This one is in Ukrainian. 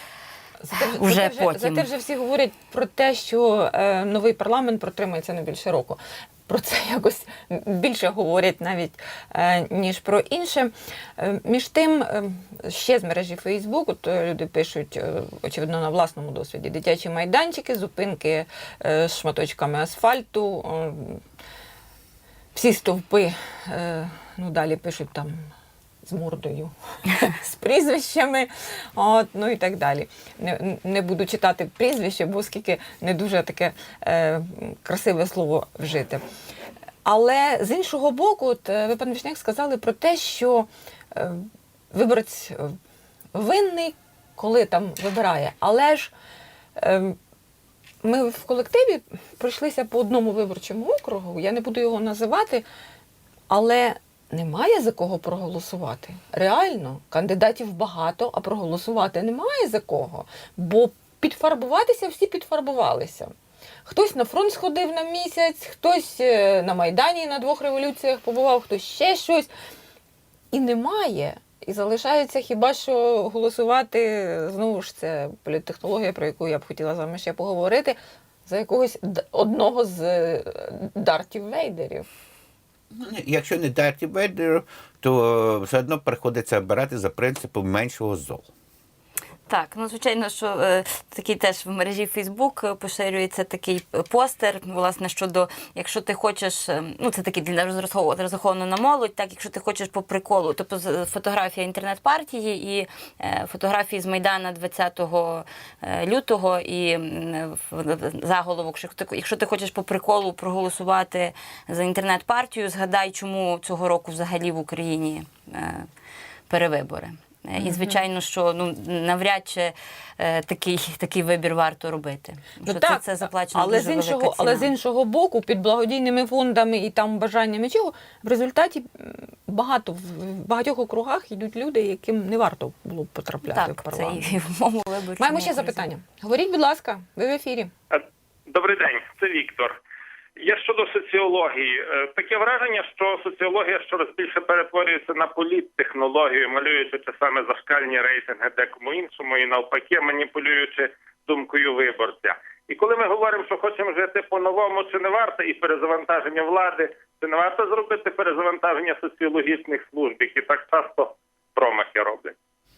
Зате, Уже зате, вже, потім. зате вже всі говорять про те, що е, новий парламент протримається не більше року. Про це якось більше говорять навіть е, ніж про інше. Е, між тим, е, ще з мережі Фейсбуку, е, люди пишуть, очевидно, на власному досвіді дитячі майданчики, зупинки з шматочками асфальту, всі стовпи, ну далі пишуть там з мордою, з прізвищами, от, ну і так далі. Не, не буду читати прізвище, бо оскільки не дуже таке е, красиве слово вжити. Але з іншого боку, от, е, ви, пан Вішняк, сказали про те, що е, виборець винний, коли там вибирає. Але ж е, ми в колективі пройшлися по одному виборчому округу, я не буду його називати, але немає за кого проголосувати. Реально, кандидатів багато, а проголосувати немає за кого. Бо підфарбуватися всі підфарбувалися. Хтось на фронт сходив на місяць, хтось е, на Майдані на двох революціях побував, хтось ще щось. І немає. І залишається хіба що голосувати, знову ж це політтехнологія, про яку я б хотіла з вами ще поговорити, за якогось одного з е, Дартів Вейдерів. Якщо не Дарті Вейдер, то все одно приходиться обирати за принципом меншого золу. Так, ну звичайно, що е, такий теж в мережі Фейсбук е, поширюється такий постер, власне, щодо, якщо ти хочеш, е, ну це такий для розрахов- розраховано на молодь, так, якщо ти хочеш по приколу, тобто фотографія інтернет-партії і е, фотографії з Майдана 20 е, лютого і заголовок, що якщо ти хочеш по приколу проголосувати за інтернет-партію, згадай, чому цього року взагалі в Україні е, перевибори. Е, І звичайно, що ну навряд чи е, такий, такий вибір варто робити. Ну, що це, це заплачено але дуже з іншого, велика ціна. але з іншого боку, під благодійними фондами і там бажаннями чого, в результаті багато в багатьох округах йдуть люди, яким не варто було б потрапляти в так, це і в моєму виборчому. Маємо ще запитання. Говоріть, будь ласка, ви в ефірі. Е, Добрий день, це Віктор. Я щодо соціології. Е, Таке враження, що соціологія щораз більше перетворюється на політтехнологію, малюючи те саме зашкальні рейтинги декому іншому і навпаки, маніпулюючи думкою виборця. І коли ми говоримо, що хочемо жити по-новому, чи не варто і перезавантаження влади, чи не варто зробити перезавантаження соціологічних служб, які так часто промахи роблять.